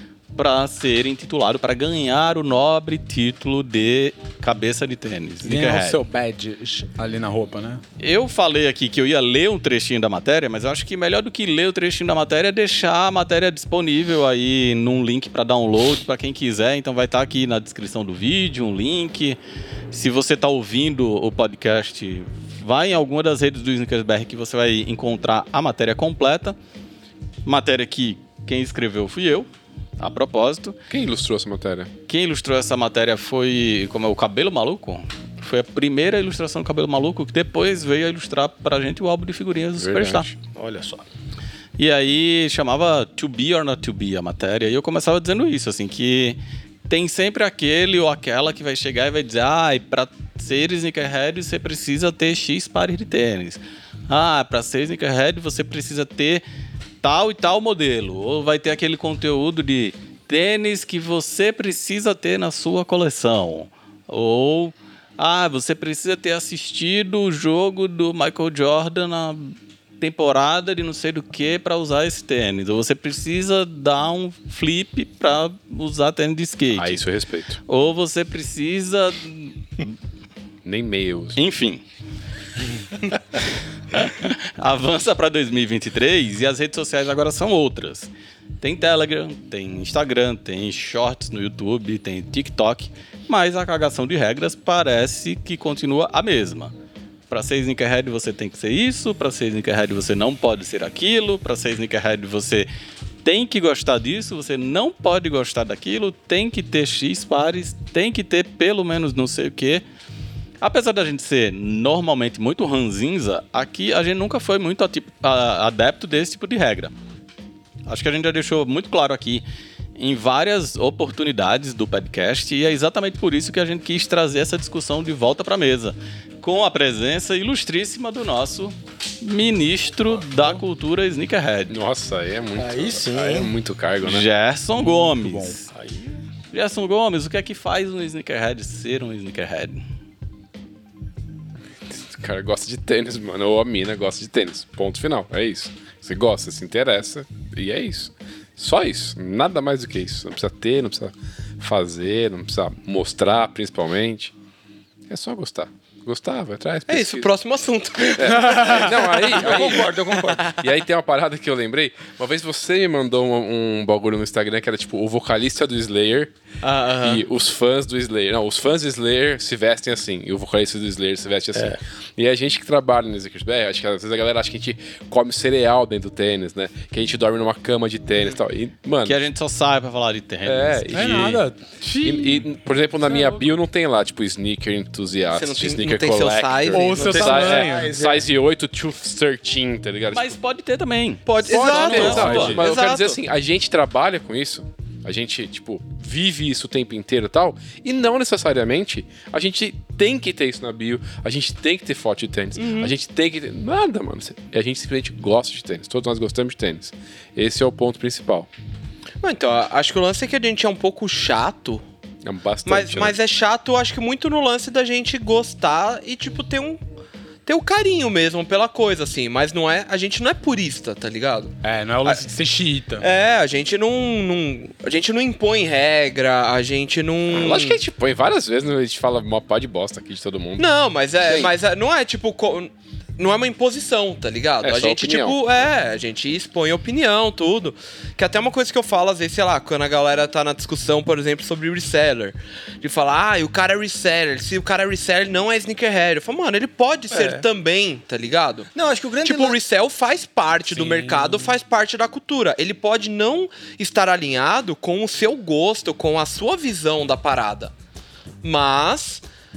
para ser intitulado, para ganhar o nobre título de cabeça de tênis. Ganhar Sneakerhead. o seu badge ali na roupa, né? Eu falei aqui que eu ia ler um trechinho da matéria, mas eu acho que melhor do que ler o trechinho da matéria é deixar a matéria disponível aí num link para download para quem quiser. Então vai estar aqui na descrição do vídeo um link. Se você está ouvindo o podcast, vai em alguma das redes do Snickersberg que você vai encontrar a matéria completa. Matéria que quem escreveu fui eu, a propósito. Quem ilustrou essa matéria? Quem ilustrou essa matéria foi como é, o Cabelo Maluco. Foi a primeira ilustração do Cabelo Maluco que depois veio a ilustrar pra gente o álbum de figurinhas do Superstar. Verdade. Olha só. E aí chamava To Be or Not To Be a matéria. E eu começava dizendo isso, assim, que tem sempre aquele ou aquela que vai chegar e vai dizer: ah, pra ser sneakerhead você precisa ter X pares de tênis. Ah, pra ser sneakerhead você precisa ter tal e tal modelo. Ou vai ter aquele conteúdo de tênis que você precisa ter na sua coleção. Ou. Ah, você precisa ter assistido o jogo do Michael Jordan na temporada de não sei do que para usar esse tênis. Ou você precisa dar um flip para usar tênis de skate. Ah, isso eu respeito. Ou você precisa. Nem meus. Enfim. Avança para 2023 e as redes sociais agora são outras. Tem Telegram, tem Instagram, tem Shorts no YouTube, tem TikTok, mas a cagação de regras parece que continua a mesma. Pra ser sneakerhead você tem que ser isso, pra ser sneakerhead você não pode ser aquilo, pra ser sneakerhead você tem que gostar disso, você não pode gostar daquilo, tem que ter X pares, tem que ter pelo menos não sei o quê. Apesar da gente ser normalmente muito ranzinza, aqui a gente nunca foi muito ati- a- adepto desse tipo de regra. Acho que a gente já deixou muito claro aqui em várias oportunidades do podcast e é exatamente por isso que a gente quis trazer essa discussão de volta para a mesa, com a presença ilustríssima do nosso ministro da cultura sneakerhead, Nossa, aí é muito. Aí sim, Aí é hein? muito cargo, né? Gerson Gomes. Aí Gerson Gomes, o que é que faz um sneakerhead ser um sneakerhead? O cara gosta de tênis, mano. Ou a mina gosta de tênis. Ponto final. É isso. Você gosta, se interessa. E é isso. Só isso. Nada mais do que isso. Não precisa ter, não precisa fazer, não precisa mostrar, principalmente. É só gostar. Gostar, vai atrás. É isso, pesquisa. próximo assunto. É, É, Não, aí, aí- Eu concordo, eu concordo. E aí tem uma parada que eu lembrei. Uma vez você me mandou um, um bagulho no Instagram que era tipo o vocalista do Slayer Ah, e os fãs do Slayer. Não, os fãs do Slayer se vestem assim e o vocalista do Slayer se veste É. assim. E a gente que trabalha no Executive BR, acho que às vezes a galera acha que a gente come cereal dentro do tênis, né? Que a gente dorme numa cama de tênis e tal. E, mano. Que é a gente só sai pra falar de tênis. É, Não é e- nada. E, e, por exemplo, na minha bio não tem lá, tipo, sneaker entusiasta, é Você não tem- sneaker não tem seu collector. size, Ou não seu Size- tamanho. é, size 8 to 13, tá ligado? Mas pode ter também. Pode, Pode, exato. não, exato, pode. Mas eu quero exato. dizer assim, a gente trabalha com isso, a gente, tipo, vive isso o tempo inteiro e tal, e não necessariamente a gente tem que ter isso na bio, a gente tem que ter foto de tênis, Uhum. a gente tem que ter... Nada, mano. A gente simplesmente gosta de tênis, todos nós gostamos de tênis. Esse é o ponto principal. Não, então, acho que o lance é que a gente é um pouco chato. É bastante, Mas, né? mas é chato, eu acho que muito no lance da gente gostar e, tipo, ter um. Ter o carinho mesmo pela coisa, assim. Mas não é. A gente não é purista, tá ligado? É, não é o lance de ser xiita. É, a gente não. não- a gente não impõe regra, a gente não. Lógico que a gente põe várias vezes, né? a gente fala uma pá de bosta aqui de todo mundo. Não, mas é, Sim. mas é- não é tipo. co- Não é uma imposição, tá ligado? É a só gente, opinião. tipo, é, a gente expõe opinião, tudo. Que é até uma coisa que eu falo, às vezes, sei lá, quando a galera tá na discussão, por exemplo, sobre reseller. De falar, ah, e o cara é reseller. Se o cara é reseller, não é sneakerhead. Eu falo, mano, ele pode É. ser também, tá ligado? Não, acho que o grande Tipo, o resell faz parte do mercado, faz parte da cultura. Ele pode não estar alinhado com o seu gosto, com a sua visão da parada. Mas.